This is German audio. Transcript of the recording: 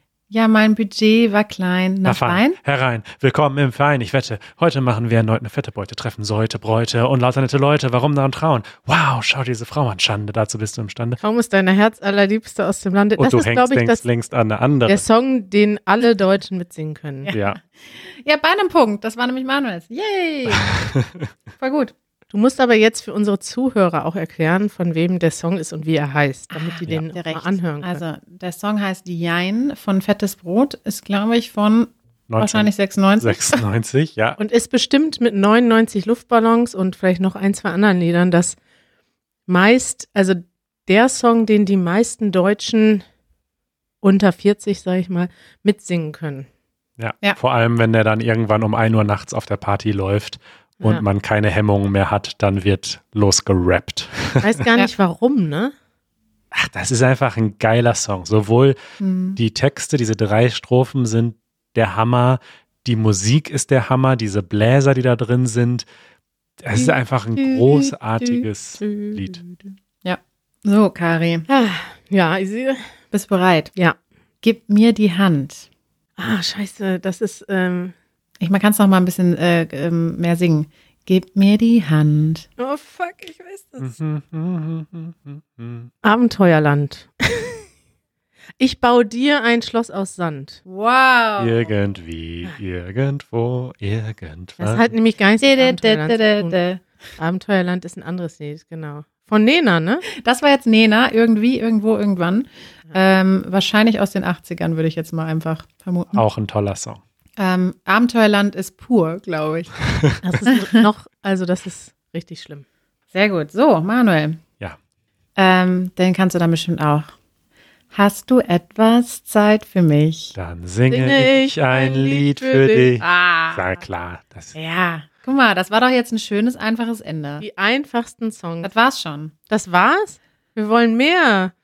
ja, mein Budget war klein. Na, fein. Herein. Willkommen im Verein. Ich wette, heute machen wir erneut eine fette Beute, treffen Säute, Bräute und lauter nette Leute. Warum da und trauen? Wow, schau dir diese Frau an. Schande, dazu bist du imstande. Kaum ist deine Herz allerliebste aus dem Lande. Und Das du ist, hängst glaube ich, das, längst, längst an eine andere. der Song, den alle Deutschen mitsingen können. Ja. Ja, bei einem Punkt. Das war nämlich Manuels. Yay! Voll gut. Du musst aber jetzt für unsere Zuhörer auch erklären, von wem der Song ist und wie er heißt, damit die ja. den Der mal recht. anhören können. Also, der Song heißt Jein von Fettes Brot. Ist, glaube ich, von wahrscheinlich 96. 96, ja. und ist bestimmt mit 99 Luftballons und vielleicht noch ein, zwei anderen Liedern das meist, also der Song, den die meisten Deutschen unter 40, sag ich mal, mitsingen können. Ja. Ja. Vor allem, wenn der dann irgendwann um 1 Uhr nachts auf der Party läuft und Ja. man keine Hemmungen mehr hat, dann wird losgerappt. Weiß gar nicht warum, ne? Ach, das ist einfach ein geiler Song. Sowohl Hm. Die Texte, diese drei Strophen sind der Hammer. Die Musik ist der Hammer. Diese Bläser, die da drin sind. Es ist einfach ein großartiges Lied. So, Kari, Ah, Ja, ich sehe. bist bereit? Ja. Gib mir die Hand. Ah, scheiße, das ist, ähm, Ich man kann es noch mal ein bisschen äh, ähm, mehr singen. Gib mir die Hand. oh fuck, ich weiß das. Abenteuerland. ich baue dir ein Schloss aus Sand. Wow. Irgendwie, irgendwo, irgendwann. Das hat nämlich gar nichts Dä, mit dä, Abenteuerland zu dä, dä, tun. dä. Abenteuerland ist ein anderes Lied, genau. Von Nena, ne? Das war jetzt Nena, irgendwie, irgendwo, irgendwann. Ähm, wahrscheinlich aus den 80ern, würde ich jetzt mal einfach vermuten. Auch ein toller Song. Ähm, Abenteuerland ist pur, glaube ich. Das ist noch, also das ist richtig schlimm. Sehr gut. So, Manuel. Ja. Ähm, den kannst du dann bestimmt auch. Hast du etwas Zeit für mich? Dann singe, Singe ich ein Lied für dich. Ah. Na klar, das Ja. Guck mal, das war doch jetzt ein schönes, einfaches Ende. Die einfachsten Songs. Das war's schon. Das war's? Wir wollen mehr.